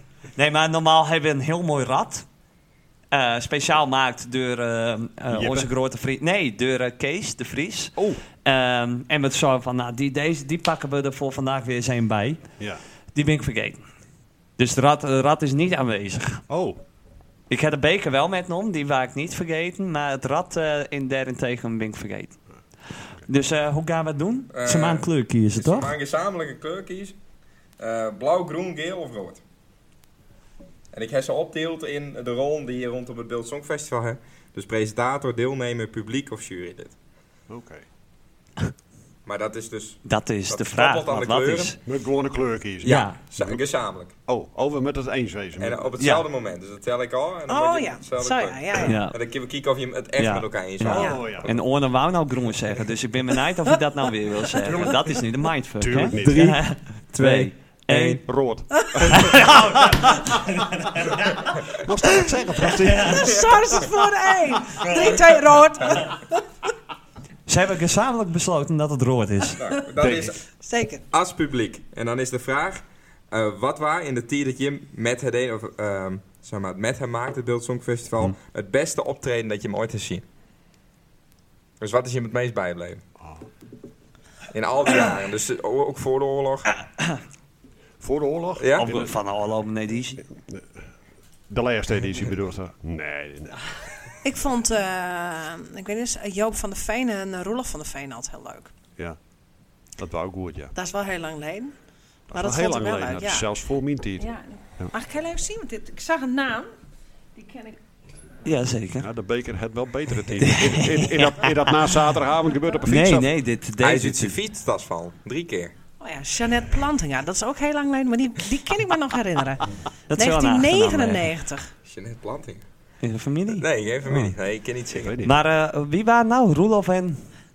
nee, maar normaal hebben we een heel mooi rad. Eh, speciaal maakt door eh, eh, onze grote vriend... Nee, door eh, Kees de Vries. Oh. Ehm, en met zo van, nou, die, deze, die pakken we er voor vandaag weer eens een bij. Ja. Die ben ik vergeten. Dus de rad, de rad is niet aanwezig. Oh, Ik heb de beker wel met nom, die waar ik niet vergeten. Maar het rad eh in daarentegen ben ik vergeten. Dus eh, hoe gaan we het doen? Eh, Ze maken kleur kiezen, Dus we toch? gaan gezamenlijke kleur kiezen. Eh, blauw, groen, geel of rood. En ik heb ze opdeeld in de rol die je rondom het Beeld Songfestival hebt. Dus presentator, deelnemer, publiek of jurylid. oké. Maar dat is dus Dat is Dat de vraag. koppelt aan want de wat kleuren. is? Met gewoon een kleur kiezen. Ja. za- gezamenlijk. Oh, over met het eens wezen. En op hetzelfde moment. Dus dat tel ik al. En dan Oh word je ja, zo hetzelfde kleur. ja, ja, ja. ja. En dan kunnen we kijken of je het echt Ja. met elkaar eens Ja. bent. Oh ja. En Orne wou nou groen zeggen, dus ik ben benieuwd of je dat nou weer wil zeggen. Dat is nu de mindfuck, Tuurlijk hè? niet. Drie, twee, één. Rood. Moest dat ik zeggen? Frans? Sorry, het voor één. Drie, twee, rood. Ze hebben gezamenlijk besloten dat het rood is. Nou, dat Denk is Zeker. als publiek. En dan is de vraag, eh, wat waar in de tijd dat je met het een, of, ehm, zeg maar, met hem maakt, het Beeld Songfestival, het beste optreden dat je hem ooit hebt zien? Dus wat is je hem het meest bijgebleven? In al die jaren, dus eh, o- ook voor de oorlog. Voor de oorlog? Ja? Of we van de oorlopende editie. De laatste editie bedoelt dat? Nee, nee, nee. Ik vond, eh, ik weet niet, eens, Joop van der Veen en eh, Roelof van der Veen altijd heel leuk. Ja. Dat was ook goed, ja. Dat is wel heel lang geleden. Maar Maar dat dat is heel vond lang ik wel geleden. leuk, Dat is ja. zelfs voor mijn tijd. Ja. ja. Mag ik heel even zien? Want dit, ik zag een naam. Die ken ik. Jazeker. de beker had wel betere team. In, in, in dat, in dat na zaterdagavond gebeurt op een fiets. Nee, af. nee, dit, Hij deze ziet zijn fietstas vallen, drie keer. Oh ja, Jeannette Plantinga. Dat is ook heel lang geleden, maar die, die kan ik me nog herinneren. Dat is wel een achternaam, hè? 1999. Jeanette Planting. In de familie. Nee, geen familie. Nee, ik ken niet zingen. niet. Maar eh, wie waren nou? Roelof en...